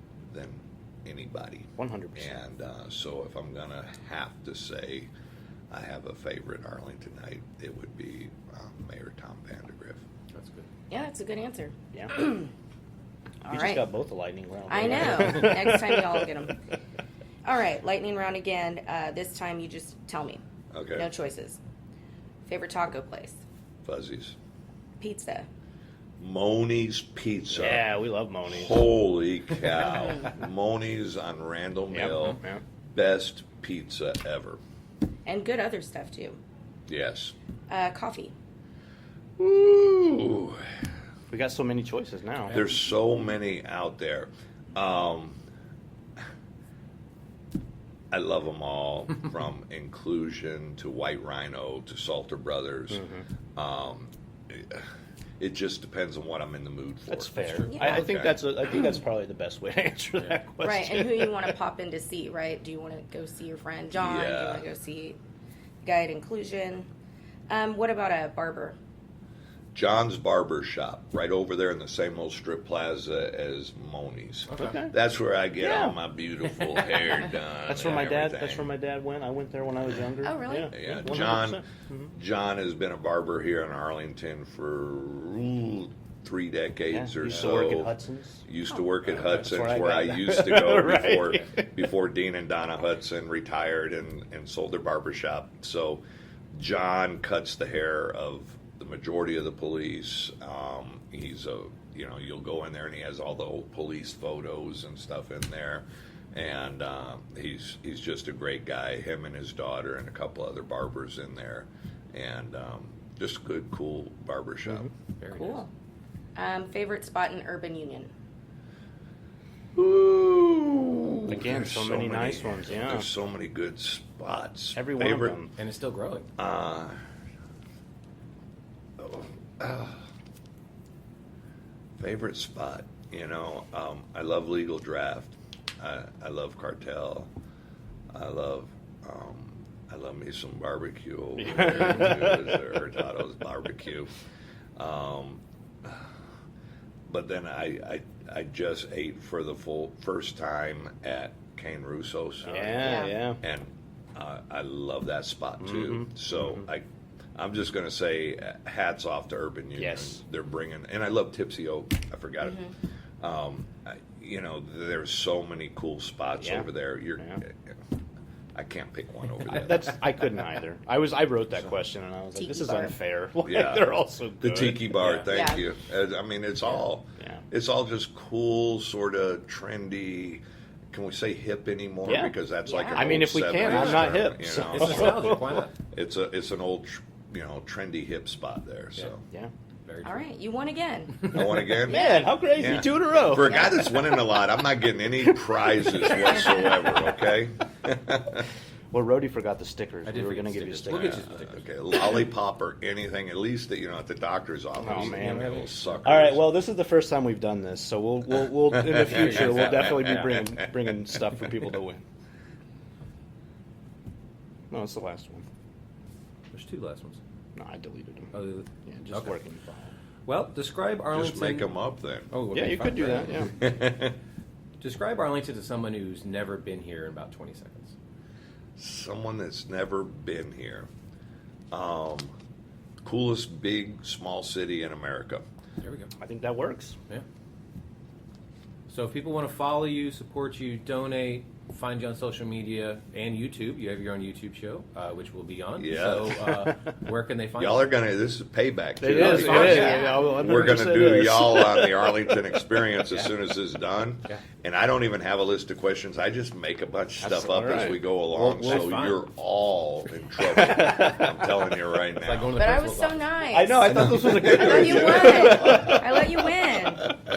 than anybody. One hundred percent. And uh, so, if I'm gonna have to say I have a favorite Arlingtonite, it would be um, Mayor Tom Vandergriff. That's good. Yeah, that's a good answer. Yeah. All you just got right. both the lightning round. I right? know. Next time y'all get them. All right, lightning round again. Uh, this time you just tell me. Okay, No choices. Favorite taco place? fuzzies. Pizza. Moni's Pizza. Yeah, we love Moni. Holy cow! Moni's on Randall Yep, Mill, yep. best pizza ever. And good other stuff too. Yes. Uh, coffee. Ooh. We got so many choices now. There's so many out there. Um, I love them all, from Inclusion to White Rhino to Salter Brothers. Mm-hmm. Um, it, it just depends on what I'm in the mood for. that's fair. Yeah. I, I think Okay. that's a, I think that's probably the best way to answer that question. Right, and who you want to pop in to see, right? Do you want to go see your friend John? Do you Yeah. want to go see Guide Inclusion? Um, what about a barber? John's Barber Shop, right over there in the same old strip plaza as Moni's. Okay. That's where I get Yeah. all my beautiful hair done. That's where and my dad. That's everything. where my dad went. I went there when I was younger. Oh, really? Yeah. Yeah, 100%. John. Mm-hmm. John has been a barber here in Arlington for ooh, three Yeah, decades or used to so. work at Hudson's. Used to work at That's Hudson's, where I where got I that. used to go Right. before before Dean and Donna Hudson retired and, and sold their barber shop. So John cuts the hair of the majority of the police. Um, he's a you know you'll go in there and he has all the old police photos and stuff in there. And um, he's he's just a great guy. Him and his daughter and a couple other barbers in there, and um, just a good, cool barber shop. Mm-hmm. Very Cool. Um, favorite spot in Urban Union? Ooh, Again, there's so many nice ones, yeah. there's so many good spots. Every one Favorite, of them. nice. And it's still growing. Uh, oh, favorite spot, you know. Um, I love legal draft. I, I love cartel. I love. Um, I love me some barbecue. over there, too, is Hurtado's barbecue. Um, but then I, I I just ate for the full first time at Cane Russo's Yeah, Yeah. yeah. and uh, I love that spot too. Mm-hmm. So I, I'm just gonna say uh, hats off to Urban Union. Yes. they're bringing, and I love Tipsy Oak. I forgot Mm-hmm. it. Um, I, you know, there's so many cool spots Yeah. over there. You're, uh, Yeah. I can't pick one over I, there. that's I couldn't either. I was I wrote that question and I was like, Tiki this is bar. unfair. Like, Yeah. they're all so the good. Tiki Bar. Yeah. Thank Yeah. you. Uh, I mean, it's all, Yeah. it's all just cool, sort of trendy. Can we say hip anymore? Yeah. Because that's like Yeah. an I mean, old if we can, 70s I'm not term, hip, you so- know? It's nostalgic. Why not? It's a it's an old, tr- you know, trendy hip spot there. So Yeah. Very All true. right, you won again. I won again. Man, how crazy! Yeah. Two in a row. For a guy that's winning a lot, I'm not getting any prizes whatsoever. Okay. well, Rody forgot the stickers. I did we were forget gonna the give you stickers. stickers. We'll get you Uh, some stickers. okay. Lollipop or anything, at least that you know at the doctor's office. Oh, you man. Little suckers. All right. Well, this is the first time we've done this, so we'll we'll, we'll in the future we'll definitely be bringing bringing stuff for people to win. No, it's the last one. There's two last ones. No, I deleted them. Oh, the- yeah, just okay. working fine. Well, describe Arlington. just make them up then. Oh, okay, Yeah, you fine, could do right. that. Yeah. Describe Arlington to someone who's never been here in about 20 seconds. Someone that's never been here. Um, coolest big small city in America. There we go. I think that works. Yeah. So if people want to follow you, support you, donate, find you on social media and YouTube. You have your own YouTube show, uh, which will be on. Yeah. So uh, where can they find Y'all you? are gonna. This is payback. too. It is. It Y'all- is. Yeah. Yeah, well, We're going to 100% do is. y'all on the Arlington experience as soon as it's done. Yeah. And I don't even have a list of questions. I just make a bunch of That's stuff up all as right. we go along. Well, well, so fine. you're all in trouble. I'm telling you right Like going now. to the But I was principal's so office. nice. I know. I thought this was a good. I let you win. I let you